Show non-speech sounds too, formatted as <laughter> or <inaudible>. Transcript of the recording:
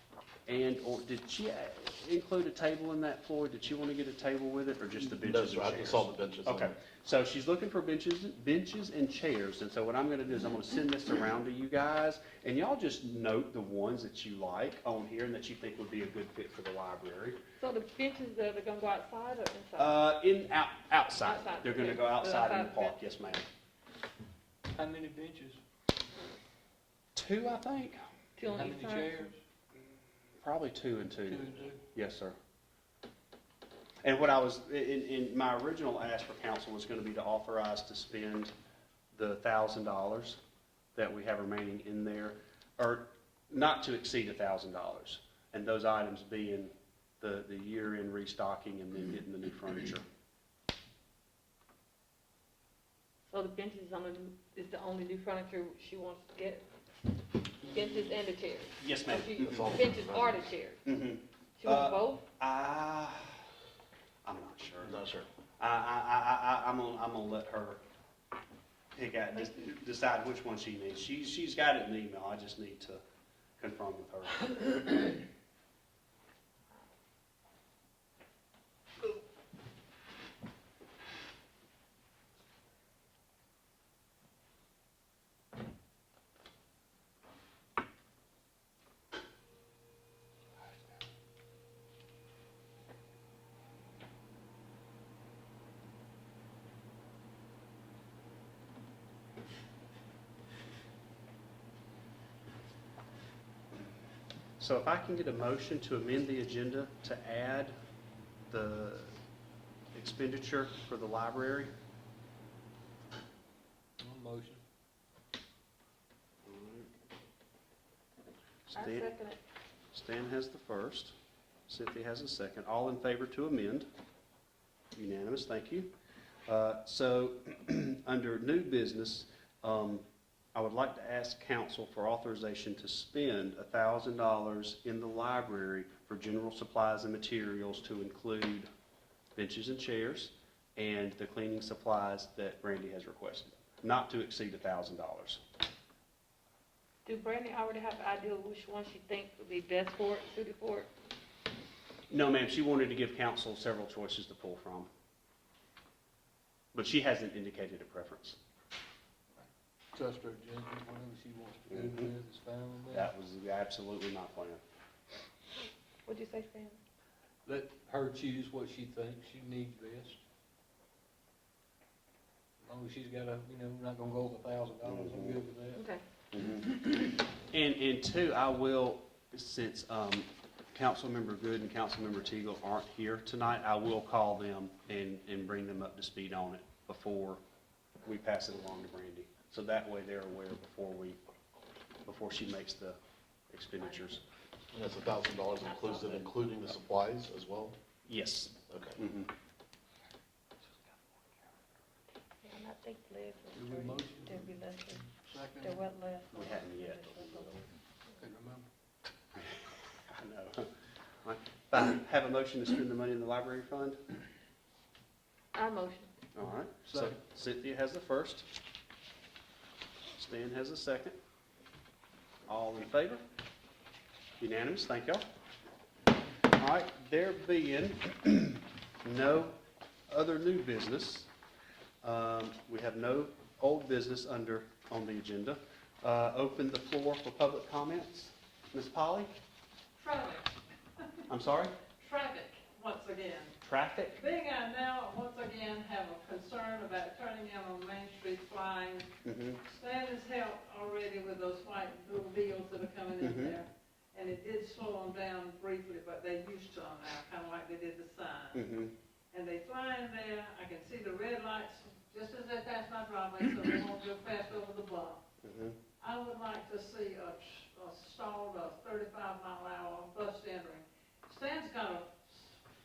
and, or did she uh, include a table in that, Floyd? Did she want to get a table with it or just the benches No, and sir, chairs? I saw the benches. Okay, so she's looking for benches, benches and chairs, and so what I'm gonna do is I'm gonna send this around to you guys, and y'all just note the ones that you like on here and that you think would be a good fit for the library. So the benches, they're, they're gonna go outside or inside? Uh, in, out, outside, Outside, they're gonna okay. go outside in the Outside, park, yes ma'am. How many benches? Two, I think, Two How on many each side? chairs? probably two and Two two, and two. yes, sir. And what I was, in, in, my original ask for council was gonna be to authorize to spend the thousand dollars that we have remaining in there, or not to exceed a thousand dollars. And those items being the, the year-end restocking and then getting the new furniture. So the benches is only, is the only new furniture she wants to get? Benches and the chairs? Yes, So ma'am. she- That's all. Benches are the chairs? Mhm. She wants Uh, both? I, I'm not sure. No, sir. I, I, I, I, I'm gonna, I'm gonna let her pick out, just decide which one she needs. She, she's got it in the email, I just need to confirm with her. So if I can get a motion to amend the agenda to add the expenditure for the library, One motion. I Stan, second it. Stan has the first, Cynthia has the second. All in favor to amend? Unanimous, thank you. Uh, So, <clears throat> under new business, um, I would like to ask council for authorization to spend $1,000 in the library for general supplies and materials to include benches and chairs and the cleaning supplies that Brandy has requested, not to exceed $1,000. Do Brandy already have an idea of which one she thinks would be best for it, suited for it? No, ma'am, she wanted to give council several choices to pull from. But she hasn't indicated a preference. Trust her judgment, whatever she wants to Mhm. do with is fine with me. That was absolutely my plan. What'd you say, Stan? Let her choose what she thinks she needs best. As long as she's got a, you know, we're not gonna go over a thousand dollars, I'm good with that. Okay. And, and two, I will, since um, Councilmember Good and Councilmember Teagle aren't here tonight, I will call them and, and bring them up to speed on it before we pass it along to Brandy. So that way they're aware before we, before she makes the expenditures. And that's a thousand dollars inclusive, including the supplies as well? Yes. Okay. Mhm. Yeah, and I think Les Do was we thirty. motion? There'd be less, than- there Second, was less. We haven't yet. could remember. I know. <laughs> All right. Uh, Have a motion to spend the money in the library fund? I motion. All right, so Second. Cynthia has the first. Stan has the second. All in favor? Unanimous, thank y'all. All right, there being <clears throat> no other new business, um, we have no old business under, on the agenda. Uh, Open the floor for public comments. Ms. Polly, Traffic, I'm sorry, traffic, once again. traffic? Being I now, once again, have a concern about turning in on Main Street flying. Mhm. Stan has helped already with those white little deals that are coming Mhm. in there. And it did slow them down briefly, but they used to them now, kind of like they did the sign. Mhm. And they fly in there, I can see the red lights just as they pass my driveway, so they won't go fast over the bump. Mhm. I would like to see a, a stalled, a thirty-five mile an hour bus entering. Stan's got a